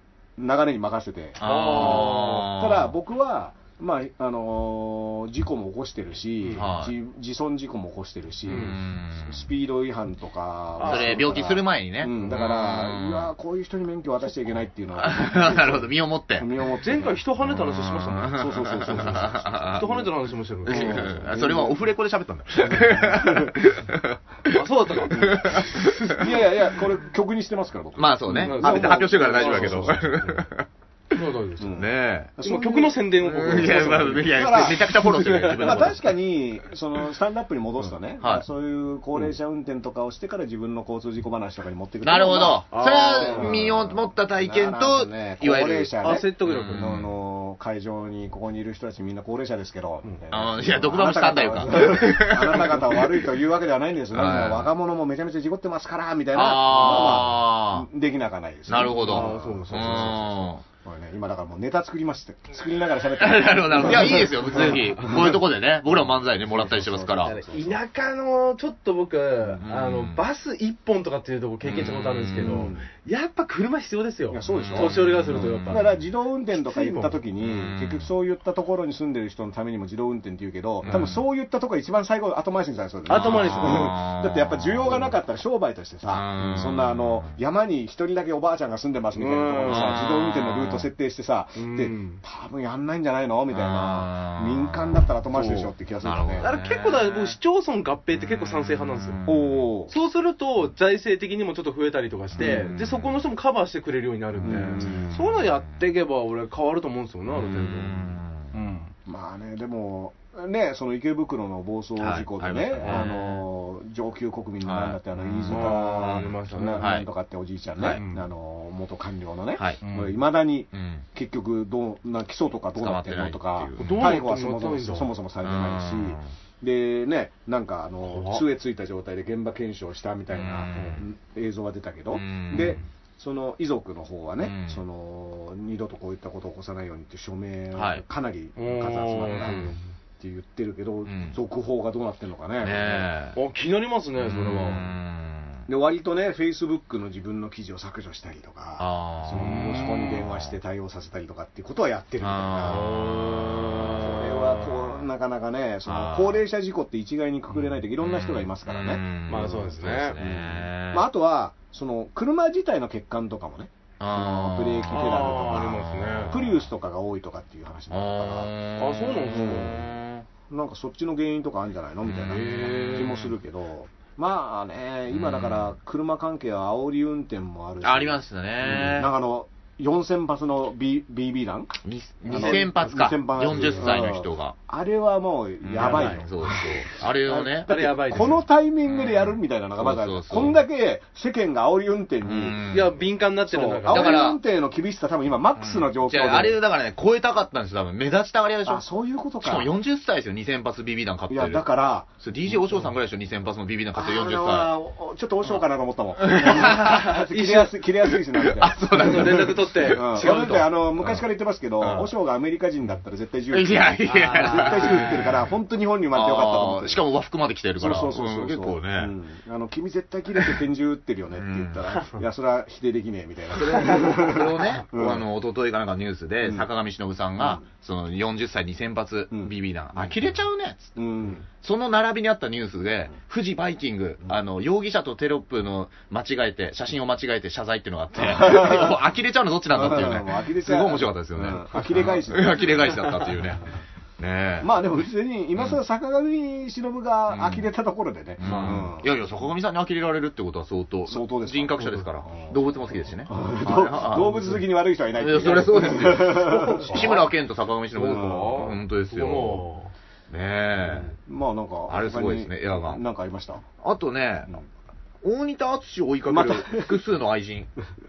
流れに任せて、あーただ、僕は、まああのー事故も起こしてるし、はい自自損事故も起こしてるし、うんスピード違反とか、それ、病気する前にね。うんだから、うんうわーこういう人に免許渡しちゃいけないっていうの は、なるほど、身をもって。身をもって前回人跳ねた話しましたね。そうそうそうそうそう人跳ねた話しましたけ ど。あそれはオフレコで喋ったん だ。あ、そうだったか。いやいやいや、これ、曲にしてますから、僕。まあそうね。うんまあ別に発表してるから大丈夫だけどそうそうそう。そうだですう。ん ねそういう今、曲の宣伝を僕え。いや、まあ、いだからや、めちゃくちゃフォローしてるよ。自分まのあ、こと確かに、そのスタンダップに戻すとね、んまはあいそういう高齢者運転とかをしてから自分の交通事故話とかに持っていくなるほど。まそれは身を持った体験なるほとどね、いわゆ高齢る。者あ、説得力。あのあの会場にここにいる人たちみんな高齢者ですけど、みたなあいや独断したんだよかあなた方はあなた方は悪いというわけではないんですよ、 はいなんか若者もめちゃめちゃ事故ってますからみたいな、あーまあできなかないですね、なるほど。あーそうそうそうそうこれね、今だからもうネタ作りまして、作りながら喋ってうん なるほど、なるほど。いや、いいですよ、別に。こういうとこでね、僕らも漫才ね、もらったりしてますから。田舎の、ちょっと僕、あの、バス一本とかっていうとこ経験したことあるんですけうどん、やっぱ車必要ですよ。いやそうでしょ年寄りがすると、やっだぱ。から自動運転とか言ったときにうん、結局そういったところに住んでる人のためにも自動運転って言うけど、多分そういったところが一番最後、後回しにされそうだよね後回しあーだってやっぱ需要がなかったら商売としてさう、んそんなあの山に一人だけおばあちゃんが住んでますみたいなところにうんさ、自動運転のルート設定してさ、うんで多分やんないんじゃないのみたいな、うん民間だったら後回しでしょって気がするよそうねだ。から結構だ、僕、市町村合併って結構賛成派なんですよ。おおー、そうすると、財政的にもちょっと増えたりとかして、うんで、そこの人もカバーしてくれるようになるんで、んそういうのやっていけば、俺、変わると思うんですよね、ある程度。うんまあね、でも、ね、その池袋の暴走事故ではいあねりました、ねあの上級国民のなんだって、あのはい飯うんありまし塚たねなはいなんとかっておじいちゃんね、はいあの元官僚のね、はい。うんこれいまだにうん結局どうな、起訴とかどうなってるのと捕まっかてないってい、うどうなっ逮てん捕のはそもそもそもそもされてなういんし。でね、なんかあの怖っ杖ついた状態で現場検証したみたいな映像が出たけうどん、でその遺族の方はね、うんその二度とこういったことを起こさないようにって署名はがいかなり数お集まっーたって言ってるけど、ん続報がどうなってるのかね。ねえ。あ、気になりますね、それうは。んで割とね、フェイスブックの自分の記事を削除したりとあか、ーその申し込みに電話して対応させたりとかっていうことはやってるみたいな、こあーれはこうなかなかね、そのあー高齢者事故って一概にくくれないといろんな人がいますからね。うんまあそうですねまあ、あとは、その車自体の欠陥とかもね、あブレーキペダルとあーありますねプリウスとかが多いとかっていう話もあったかああそうなんですねら、なんかそっちの原因とかあるんじゃないのみたいな気もするけど、まあね、今だから車関係は煽り運転もあるし、ありますね。うんなんかあの、 4000発の、B、BB 弾に2000発か。 2000発40歳の人が。あれはもう、やばいよ。そうそう。あれをねあ。れやばいですこのタイミングでやるみたいなのがまだある、うんそうそうそうこんだけ世間が煽り運転に、うんいや、敏感になってそうる煽中りでだから運転の厳しさ、多分今、マックスの状況じで、ゃあ、あれだからね、超えたかったんですよ、多分。目立ちたがり屋でしょ。あしそういうことか、かも40歳ですよ、2000発 BB 弾買っいてやる。だから、そう DJ お尚さんぐらいでしょ、2000発の BB 弾買ってる40歳。あのちょっとおしようかなと思ったもん、 切れやすい切れやすいしなみたいな。そうだね。連絡取って、違ううん、と。俺だってあの昔から言ってますけど、んおしょうがアメリカ人だったら絶対銃撃ついやいや。絶対銃撃ってるから、本当に日本に生まれてよかったと思っあーてしかも和服まで着てるかそうら。そうそうそう、ん結構ね。うんあの君絶対切れて拳銃撃ってるよねって言ったら、いやそれは否定できねえみたいなそれをそれをね、うんあの、一昨日かなんかのニュースで、うん坂上忍さんが、その40歳2000発うん BB 弾、あ、切れちゃうねっつってうんその並びにあったニュースで、富士バイキング、あの、容疑者とテロップの間違えて、写真を間違えて謝罪っていうのがあって、もう呆れちゃうのどっちなんだっていううんもう呆ね。れすちゃごうい面白かったですよね。うん呆れ返しうん呆れ返しだったっていうね。ねえ。まあでも別に今更坂上忍が呆れたところでね、ううんんいやいや、坂上さんに呆れられるってことは相当、相当ですか人格者ですからう、ん動物も好きですしね。ど動物好きに悪い人はいないっていいや、うそりゃそうです よ。志村けんと坂上忍そうのだ本当ですよ。もねえ。まあなんか、あれすごいですね他にエアガンなんかありました。あとね、大仁田淳を追いかまけたる複数の愛人、